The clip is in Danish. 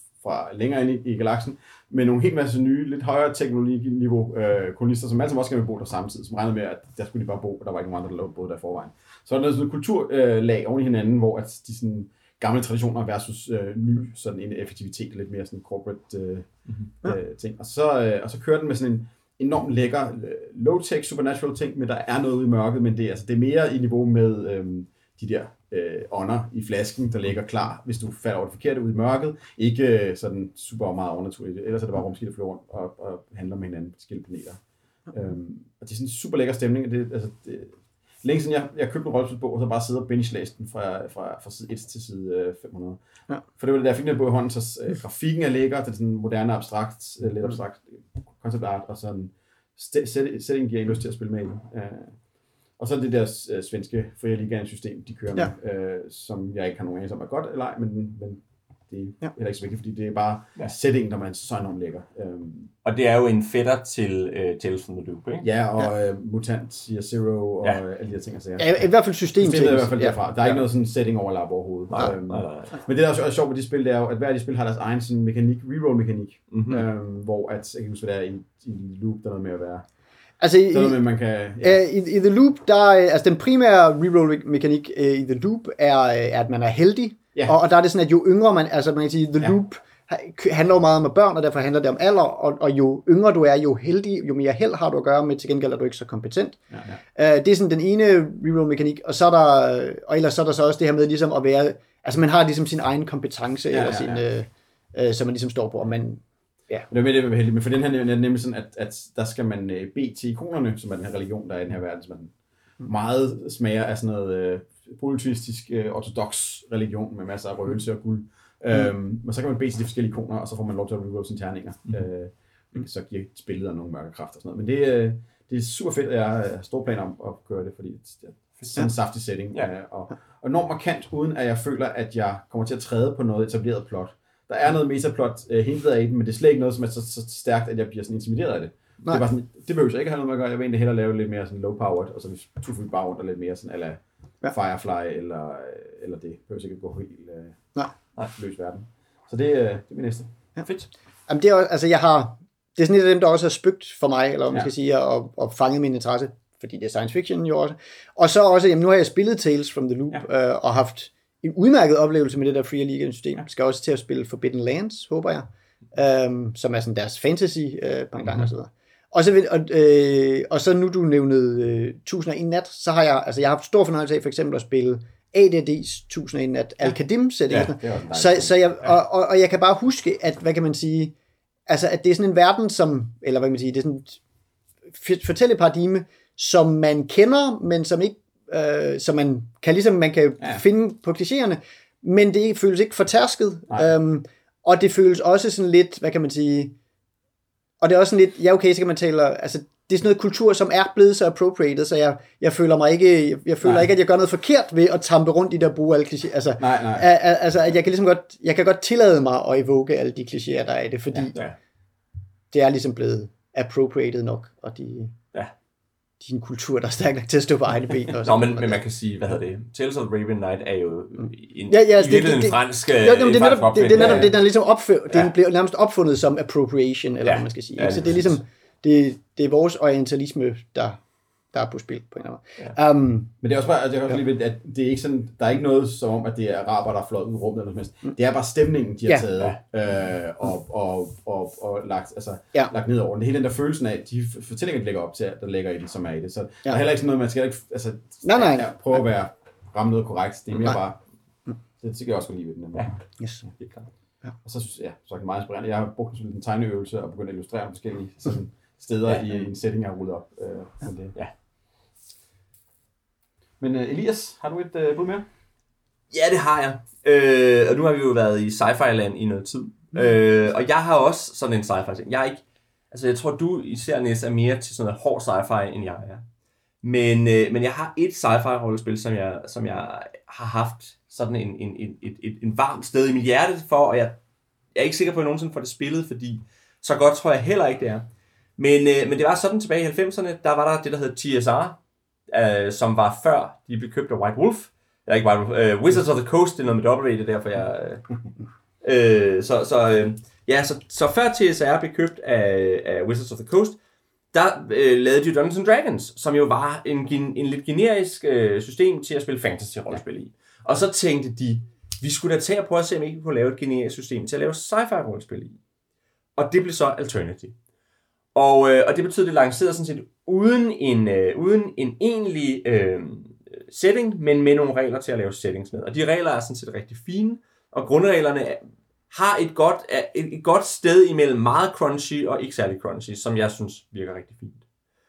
fra længere ind i, i galaksen, med nogle helt masse nye, lidt højere teknologiniveau øh, kolonister, som alle sammen også gerne vil bo der samtidig, som regnede med, at der skulle de bare bo, og der var ikke nogen andre, der boede der i forvejen. Så er der sådan et kulturlag øh, oven i hinanden, hvor at de sådan, gamle traditioner versus øh, ny sådan en effektivitet, lidt mere sådan corporate øh, mm-hmm. øh, ting. Og så, øh, og så kører den med sådan en enormt lækker øh, low-tech supernatural ting, men der er noget i mørket, men det, altså, det er mere i niveau med øh, de der øh, ånder i flasken, der ligger klar, hvis du falder over det forkerte ud i mørket. Ikke øh, sådan super meget overnaturligt, ellers er det bare rumskib, der flyver rundt og, og handler med hinanden på forskellige planeter. Øhm, og det er sådan en super lækker stemning. Det, altså, det, længe siden jeg, jeg købte en rollespilsbog, og så bare sidde og binge den fra, fra, fra side 1 til side øh, 500. Ja. For det var det, der jeg fik den bog i hånden, så øh, grafikken er lækker, det er sådan moderne abstrakt, øh, lidt abstrakt concept art, og sådan setting giver jeg lyst til at spille med i. Øh, og så det der øh, svenske ligaen system, de kører ja. med, øh, som jeg ikke har nogen anelse om er godt eller ej, men, men det er ja. heller ikke så vigtigt, fordi det er bare ja. settingen, der man så enormt lækker. Øhm. Og det er jo en fætter til uh, Tales from the Loop, ikke? Ja, og ja. Uh, Mutant, Year Zero og ja. alle de her ting. Altså, ja. I hvert fald system Systemet er i hvert fald ja. derfra. Der er ja. ikke noget sådan setting overlap overhovedet. Nej, øhm, nej, nej, nej. Men det, der er også sjovt ved de spil, det er jo, at hver af de spil har deres egen sådan mekanik, reroll mekanik, mm-hmm. øhm, hvor at, jeg kan huske, hvad det er i, i Loop, der er noget med at være Altså, i, noget, man kan, ja. uh, i, i The Loop, der, altså den primære reroll-mekanik uh, i The Loop er, uh, at man er heldig, ja. og, og der er det sådan, at jo yngre man, altså man kan sige, The ja. Loop handler jo meget om børn, og derfor handler det om alder, og, og jo yngre du er, jo heldig, jo mere held har du at gøre med, til gengæld er du ikke så kompetent. Ja, ja. Uh, det er sådan den ene reroll-mekanik, og så er der, og ellers så er der så også det her med ligesom at være, altså man har ligesom sin egen kompetence, ja, eller ja, ja. sin, uh, som man ligesom står på, og man, Ja. Det er med det, heldig. Men for den her er nemlig sådan, at, at der skal man uh, bede til ikonerne, som er den her religion, der er i den her verden, som man meget smager af sådan noget uh, politistisk, uh, ortodox religion med masser af røgelse og guld. Mm. Øhm, men så kan man bede til de forskellige ikoner, og så får man lov til at reroll sine terninger. Mm. Kan så giver spillet nogle mørke kræfter og sådan noget. Men det, uh, det er super fedt, at jeg har store planer om at gøre det, fordi det er sådan en saftig setting. Ja. Uh, og, og enormt markant, uden at jeg føler, at jeg kommer til at træde på noget etableret plot der er noget metaplot øh, hentet af den, men det er slet ikke noget, som er så, så stærkt, at jeg bliver sådan intimideret af det. Nej. Det, bare sådan, det behøver jeg ikke have noget med at gøre. Jeg vil egentlig hellere lave lidt mere sådan low powered, og så to vi bare rundt og lidt mere sådan, eller ja. Firefly, eller, eller det behøver ikke gå helt øh, Nej. Nej. løs verden. Så det, øh, det er min næste. Ja. Fedt. Jamen det er også, altså jeg har, det er sådan et af dem, der også har spøgt for mig, eller hvad man ja. skal sige, og, og fanget min interesse, fordi det er science fiction jo også. Og så også, jamen nu har jeg spillet Tales from the Loop, ja. øh, og haft en udmærket oplevelse med det der Free League system. Skal også til at spille Forbidden Lands, håber jeg, um, som er sådan deres fantasy uh, pendant mm-hmm. og så videre. Og så, vil, og, øh, og så nu du nævnede øh, 1001 Nat, så har jeg, altså jeg har haft stor fornøjelse af for eksempel at spille ADD's 1001 Nat, ja. Sætning. Ja, så, så jeg, og, og, og jeg kan bare huske, at, hvad kan man sige, altså at det er sådan en verden, som, eller hvad kan man sige, det er sådan et fortælleparadigme, som man kender, men som ikke øh, så man kan ligesom man kan ja. finde på klichéerne, men det føles ikke fortærsket. Øhm, og det føles også sådan lidt, hvad kan man sige, og det er også sådan lidt, ja okay, så kan man tale, altså det er sådan noget kultur, som er blevet så appropriated, så jeg, jeg føler mig ikke, jeg, jeg føler nej. ikke, at jeg gør noget forkert ved at tampe rundt i der bruge alle klichéer. Altså, nej, nej. altså, at jeg kan ligesom godt, jeg kan godt tillade mig at evoke alle de klichéer, der er i det, fordi ja, ja. det er ligesom blevet appropriated nok, og de, din kultur, der er stærk nok til at stå på egne ben. Og Nå, men, men man kan sige, hvad hedder det? Tales of the Raven Knight er jo en, ja, ja, altså, det, det, en fransk jo, jamen, det, er netop, det, det, er netop det, der er ligesom opfør, ja. den bliver nærmest opfundet som appropriation, eller ja. hvad man skal sige. Ja, så det er ligesom, det, det er vores orientalisme, der der er på spil på en eller anden ja. um, Men det er også bare, altså, jeg kan også ja. lide, at det er ikke sådan, der er ikke noget som om, at det er araber, der er flot ud i rummet eller noget mm. Det er bare stemningen, de har ja. taget ja. øh, og, og, og, og, lagt, altså, ja. lagt ned over. Det hele den der følelsen af, de fortællinger, de lægger op til, der ligger i det, som er i det. Så ja. der er heller ikke sådan noget, man skal ikke, altså, nej, nej. Ja, prøve at være ramme noget korrekt. Det er mere nej. bare, det, det kan jeg også godt lide ved den. Ja. Yes. Det er klart. Ja. Og så synes jeg, ja, så er det meget inspirerende. Jeg har brugt en tegneøvelse og begyndt at illustrere forskellige sådan, steder ja. i en setting, jeg har rullet op. Øh, ja. Det. ja. Men uh, Elias, har du et uh, bud mere? Ja, det har jeg. Øh, og nu har vi jo været i sci-fi land i noget tid. Mm. Øh, og jeg har også sådan en sci-fi ting. Jeg er ikke, altså jeg tror du især næst er mere til sådan noget hård sci-fi, end jeg er. Men, øh, men jeg har et sci-fi rollespil, som jeg, som jeg har haft sådan en, en, en, et, et, en varmt sted i mit hjerte for, og jeg, jeg er ikke sikker på, at jeg nogensinde får det spillet, fordi så godt tror jeg heller ikke, det er. Men, øh, men det var sådan tilbage i 90'erne, der var der det, der hed TSR, øh, som var før de blev købt af White Wolf, Jeg er ikke Wolf, øh, Wizards of the Coast, det er noget med W, det er derfor jeg... Øh, øh så, så, øh, ja, så, så før TSR blev købt af, af Wizards of the Coast, der øh, lavede de Dungeons and Dragons, som jo var en, en lidt generisk øh, system til at spille fantasy-rollespil i. Og så tænkte de, vi skulle da tage og prøve at se, om vi ikke kunne lave et generisk system til at lave sci-fi-rollespil i. Og det blev så Alternative. Og, øh, og det betød, at det lancerede sådan set uden en, øh, uden en egentlig øh, setting, men med nogle regler til at lave settings med. Og de regler er sådan set rigtig fine, og grundreglerne har et godt, et, et godt sted imellem meget crunchy og ikke særlig crunchy, som jeg synes virker rigtig fint.